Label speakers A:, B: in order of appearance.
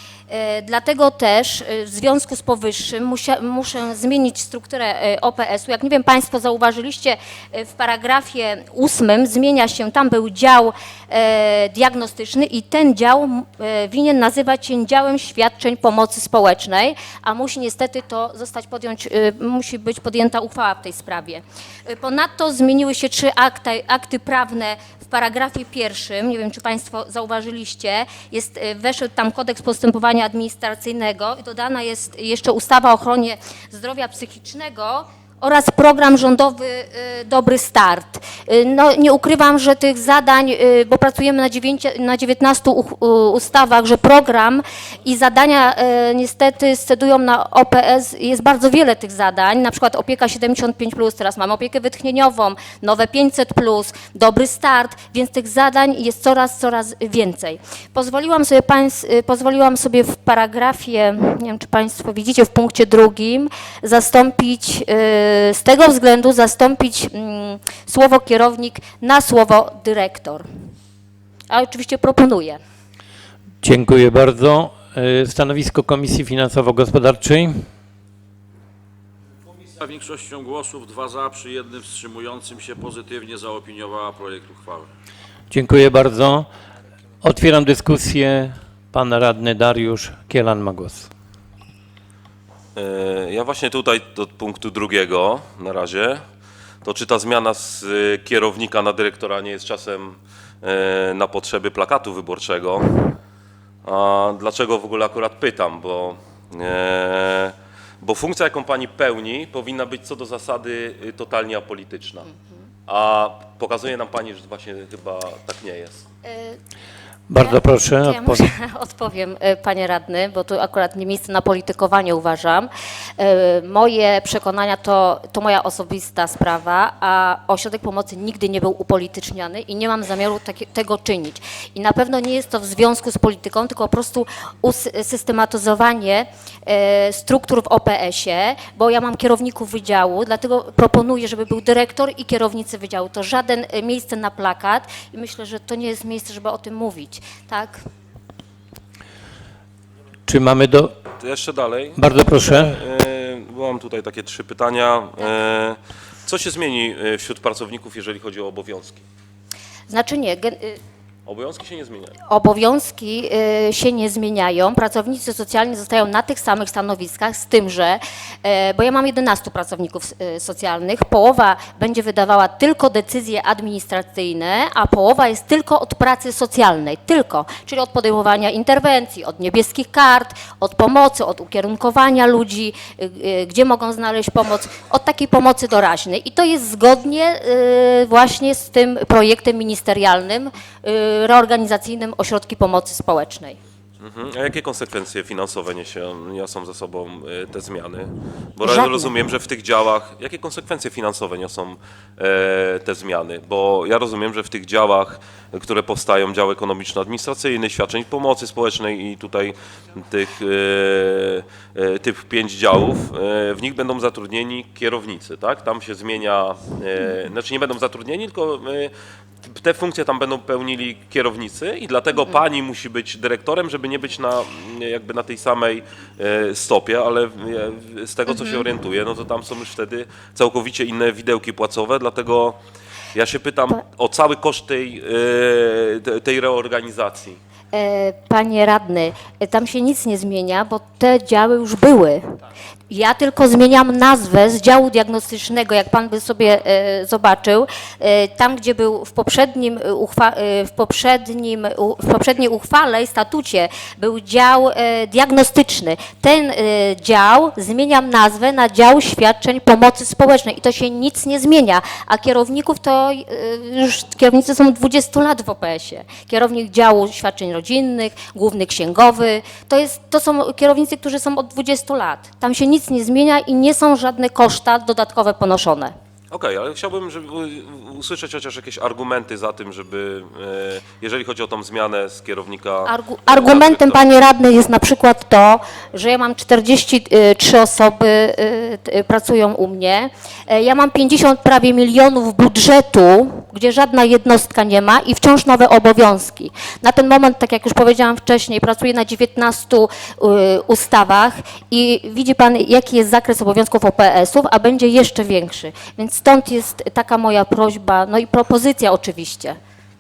A: E, Dlatego też e, w związku z powyższym musia, muszę zmienić strukturę e, OPS-u. Jak nie wiem, Państwo zauważyliście, w paragrafie ósmym zmienia się, tam był dział diagnostyczny i ten dział winien nazywać się działem świadczeń pomocy społecznej, a musi niestety to zostać podjąć, musi być podjęta uchwała w tej sprawie. Ponadto zmieniły się trzy akty, akty prawne w paragrafie pierwszym, nie wiem czy Państwo zauważyliście, jest, e, weszł tam kodeks postępowania administracyjnego i dodana jest jeszcze ustawa o ochronie zdrowia psychicznego oraz program rządowy e, Dobry Start. E, No, nie ukrywam, że tych zadań, e, bo pracujemy na, dziewięcio, na 19 u- u- ustawach, że program i zadania niestety scedują na OPS, jest bardzo wiele tych zadań, na przykład opieka 75+, teraz mamy opiekę wytchnieniową, nowe 500+, Dobry Start, więc tych zadań jest coraz, coraz więcej. Pozwoliłam sobie, państw, y, pozwoliłam sobie w paragrafie, nie wiem czy Państwo widzicie, w punkcie drugim zastąpić, y, z tego względu zastąpić mm, słowo kierownik na słowo dyrektor. A oczywiście proponuję.
B: Dziękuję bardzo. E, Stanowisko Komisji Finansowo-Gospodarczej.
C: Komisja większością głosów, dwa za, przy jednym wstrzymującym się pozytywnie zaopiniowała projekt uchwały.
B: Dziękuję bardzo. Otwieram dyskusję. Pan radny Dariusz Kielan ma głos.
D: E, Ja właśnie tutaj do punktu drugiego na razie. To czy ta zmiana z e, kierownika na dyrektora nie jest czasem e, na potrzeby plakatu wyborczego? A dlaczego w ogóle akurat pytam? Bo, bo funkcja, jaką pani pełni, powinna być co do zasady e, totalnie apolityczna. A pokazuje nam pani, że właśnie chyba tak nie jest.
B: Bardzo proszę.
A: Ja
B: odpowiedź.
A: może odpowiem, e, panie radny, bo tu akurat nie miejsce na politykowanie uważam. E, Moje przekonania to, to moja osobista sprawa, a ośrodek pomocy nigdy nie był upolityczniany i nie mam zamiaru takie, tego czynić. I na pewno nie jest to w związku z polityką, tylko po prostu usystematyzowanie e, struktur w OPS-ie, bo ja mam kierowników wydziału, dlatego proponuję, żeby był dyrektor i kierownicy wydziału. To żaden e, miejsce na plakat i myślę, że to nie jest miejsce, żeby o tym mówić. Tak?
B: Czy mamy do...
D: To jeszcze dalej.
B: Bardzo proszę.
D: E, bo Mam tutaj takie trzy pytania. E, Co się zmieni e, wśród pracowników, jeżeli chodzi o obowiązki?
A: Znaczy nie, gen- y,
D: Obowiązki się nie zmieniają.
A: obowiązki y, się nie zmieniają, pracownicy socjalni zostają na tych samych stanowiskach, z tym, że, e, bo ja mam 11 pracowników y, socjalnych, połowa będzie wydawała tylko decyzje administracyjne, a połowa jest tylko od pracy socjalnej, tylko, czyli od podejmowania interwencji, od niebieskich kart, od pomocy, od ukierunkowania ludzi, y, gdzie mogą znaleźć pomoc, od takiej pomocy doraźnej. I to jest zgodnie właśnie z tym projektem ministerialnym reorganizacyjnym Ośrodki Pomocy Społecznej.
D: Mhm. A jakie konsekwencje finansowe niesie, niosą ze sobą e, te zmiany? Bo
A: Żadne.
D: rozumiem, że w tych działach, jakie konsekwencje finansowe niosą e, te zmiany? Bo ja rozumiem, że w tych działach, które powstają, dział ekonomiczno-administracyjny, świadczeń pomocy społecznej i tutaj tych, e, e, tych pięć działów, e, w nich będą zatrudnieni kierownicy, tak? Tam się zmienia, e, znaczy nie będą zatrudnieni, tylko e, te funkcje tam będą pełnili kierownicy i dlatego pani musi być dyrektorem, żeby nie być na, jakby na tej samej e, stopie, ale e, z tego co się orientuję, no to tam są już wtedy całkowicie inne widełki płacowe, dlatego ja się pytam o cały koszt tej, e, te- tej reorganizacji.
A: E, Panie radny, e, tam się nic nie zmienia, bo te działy już były. Ja tylko zmieniam nazwę z działu diagnostycznego, jak pan by sobie e, zobaczył, tam gdzie był w poprzednim, w poprzednim, w poprzedniej uchwale i statucie był dział diagnostyczny. Ten dział zmieniam nazwę na dział świadczeń pomocy społecznej i to się nic nie zmienia, a kierowników to już kierownicy są od 20 lat w OPS-ie. Kierownik działu świadczeń rodzinnych, główny księgowy, to, jest, to są kierownicy, którzy są od 20 lat. Tam się nic nie zmienia i nie są żadne koszta dodatkowe ponoszone.
D: Okej, ale chciałbym żeby usłyszeć chociaż jakieś argumenty za tym, żeby, e, jeżeli chodzi o tą zmianę z kierownika...
A: Argu, argumentem, panie radny, jest na przykład to, że ja mam 43 osoby, t- y, pracują u mnie. E, Ja mam 50 prawie milionów budżetu, gdzie żadna jednostka nie ma i wciąż nowe obowiązki. Na ten moment, tak jak już powiedziałam wcześniej, pracuję na 19 y, ustawach i widzi pan, jaki jest zakres obowiązków OPS-ów, a będzie jeszcze większy. Więc stąd jest taka moja prośba, no i propozycja oczywiście.